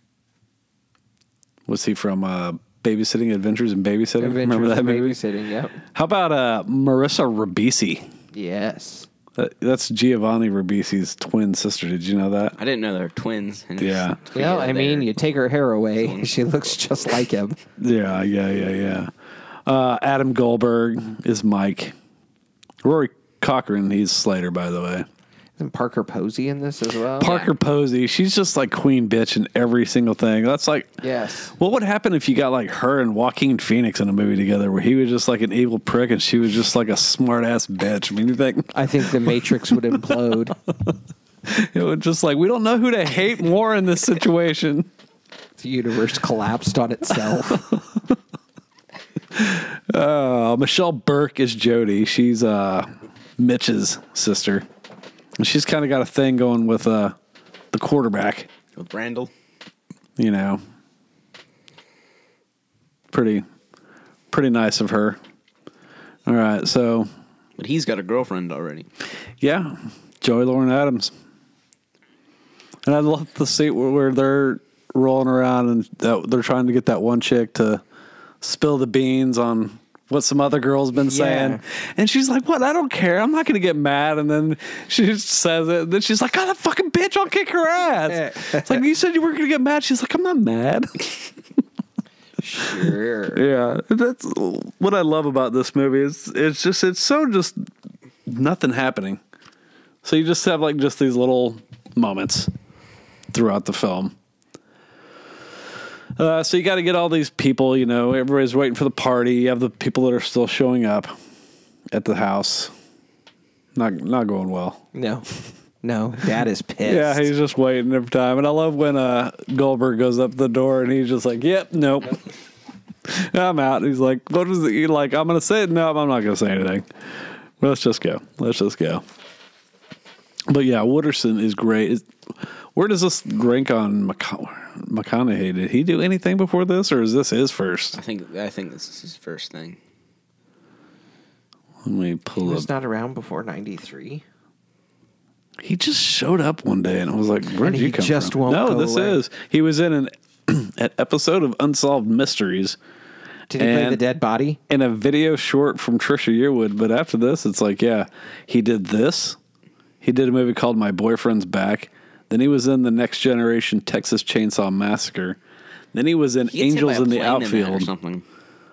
was he from uh, Babysitting Adventures and Babysitting? Remember Adventures that in movie? babysitting. Yep. How about uh, Marissa Ribisi? Yes. That- That's Giovanni Ribisi's twin sister. Did you know that? I didn't know they were twins. and it's Yeah. just Well, weird I mean, there. you take her hair away, she looks just like him. Yeah, yeah, yeah, yeah. Uh, Adam Goldberg is Mike. Rory Cochran, he's Slater, by the way. Isn't Parker Posey in this as well? Parker Posey, she's just like queen bitch in every single thing. That's like, Yes. what would happen if you got like her and Joaquin Phoenix in a movie together where he was just like an evil prick and she was just like a smart ass bitch? I mean, you think I think the Matrix would implode. it would just like, we don't know who to hate more in this situation. the universe collapsed on itself. Uh, Michelle Burke is Jody. She's uh, Mitch's sister. And she's kind of got a thing going with uh, the quarterback, with Randall. you know. Pretty pretty nice of her. All right, so But he's got a girlfriend already. yeah, Joey Lauren Adams. And I love the seat where, where they're rolling around and that, they're trying to get that one chick to spill the beans on what some other girl's been Yeah. saying. And she's like, What? I don't care. I'm not going to get mad. And then she just says it. And then she's like, Oh, that fucking bitch, I'll kick her ass. it's like, You said you weren't going to get mad. She's like, I'm not mad. sure. Yeah, that's what I love about this movie. It's it's just it's so just nothing happening. So you just have like just these little moments throughout the film. Uh, so you got to get all these people. You know, everybody's waiting for the party. You have the people that are still showing up at the house. Not not going well. No. No. Dad is pissed. Yeah, he's just waiting every time. And I love when uh, Goldberg goes up the door and he's just like, "Yep, nope, I'm out." He's like, "What is it?" He's like, "I'm gonna say it." No, I'm not gonna say anything. Let's just go. Let's just go. But yeah, Wooderson is great. Is- Where does this rank on McCona- McConaughey? Did he do anything before this, or is this his first? I think I think this is his first thing. Let me pull he up. was not around before 93. He just showed up one day, and I was like, "Where And did you he come just from?" won't no, go this away. is. He was in an, an episode of Unsolved Mysteries Did he play And- the dead body? in a video short from Trisha Yearwood. But after this, it's like, yeah, he did this. He did a movie called My Boyfriend's Back. Then he was in the Next Generation Texas Chainsaw Massacre. Then he was in He gets hit by Angels a in the plane that or Outfield. something.